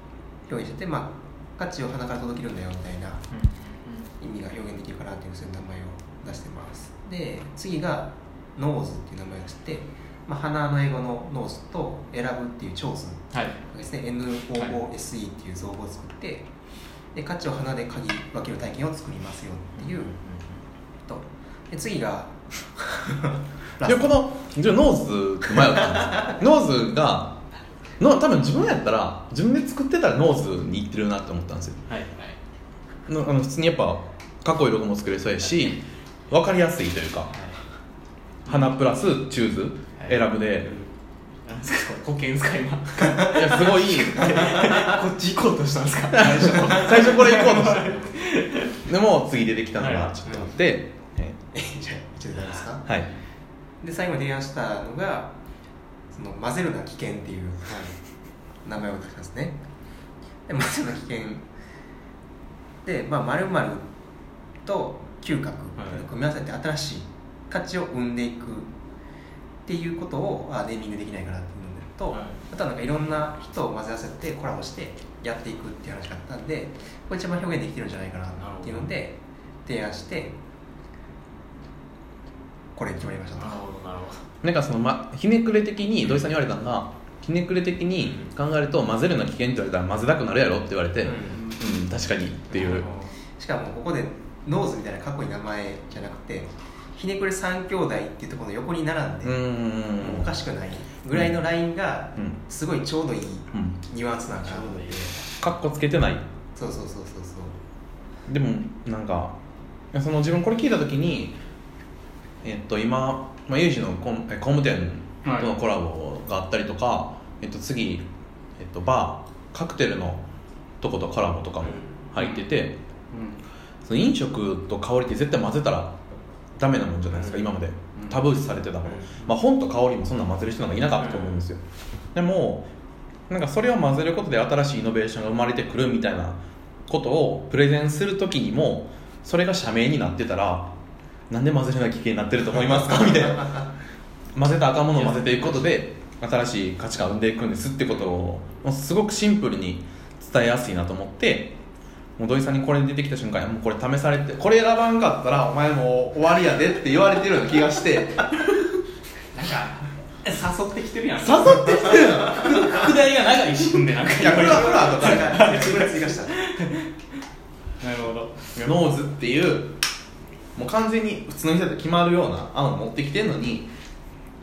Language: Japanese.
表現してて、まあ、価値を鼻から届けるんだよみたいな意味が表現できるかなっていうそういう名前を出してますで次がノーズっていう名前を出して、まあ、鼻の英語のノーズと選ぶっていうチョーズはいですね NOOSE っていう造語を作って、で価値を鼻で嗅ぎ分ける体験を作りますよっていうとで次がラいでストこのじゃあノーズって迷ったんです ノーズがの多分自分やったら自分で作ってたらノーズにいってるなって思ったんですよはいのあの普通にやっぱかっこいいロゴも作れそうやし分かりやすいというか花プラスチューズはい選ぶで、なんですかこれ保険ですか今い、やすごいこっち行こうとしたんですか最初最初これいこうとしてでも次出てきたのはがいちょっとあって、 えじゃあちょっと何ですかはいで最後に提案したのがその混ぜるな危険っていう、名前を出したんですねで混ぜるな危険でまあ丸々と嗅覚はい組み合わせて新しい価値を生んでいくっていうことをあネーミングできないかなっていうのと、はいあとはなんかいろんな人を混ぜ合わせてコラボしてやっていくっていう話があったんでこれ一番表現できてるんじゃないかなっていうので提案してこれ決まりましたと。ほどなるほどなんかその、ま、ひねくれ的に土井さんに言われたのがひねくれ的に考えると混ぜるの危険って言われたら混ぜたくなるやろって言われて、うんうん、確かにっていうしかもここでノーズみたいなかっこいい名前じゃなくてひねくれ三兄弟っていうところの横に並んで、うーんおかしくないぐらいのラインがうんすごいちょうどいいうんニュアンスなんかなちょうどいいかっこつけてないそうそうそうそうそでもなんかその自分これ聞いた時にえっと今、まあ、有事の工え工務店とのコラボがあったりとか、えっと、次、えっと、バーカクテルのとことコラボとかも入ってて、その飲食と香りって絶対混ぜたらダメなもんじゃないですか、うん今までんタブー視されてたもの、うんまあ、本と香りもそんな混ぜる人なんかいなかったと思うんですよ、でもなんかそれを混ぜることで新しいイノベーションが生まれてくるみたいなことをプレゼンする時にもそれが社名になってたらなんで混ぜるな危険になってると思いますかみたいな混ぜた赤ものを混ぜていくことで新しい価値観を生んでいくんですってことをもうすごくシンプルに伝えやすいなと思ってもう土井さんにこれ出てきた瞬間もうこれ試されてこれ選ばんかったらお前もう終わりやでって言われてるような気がしなてんか誘ってきてるやん誘ってきてる拡大が長いしほんでなんかいやこれはほらとそれかが自分で追加したなるほどノーズっていうもう完全に普通の人だと決まるような案を持ってきてんのに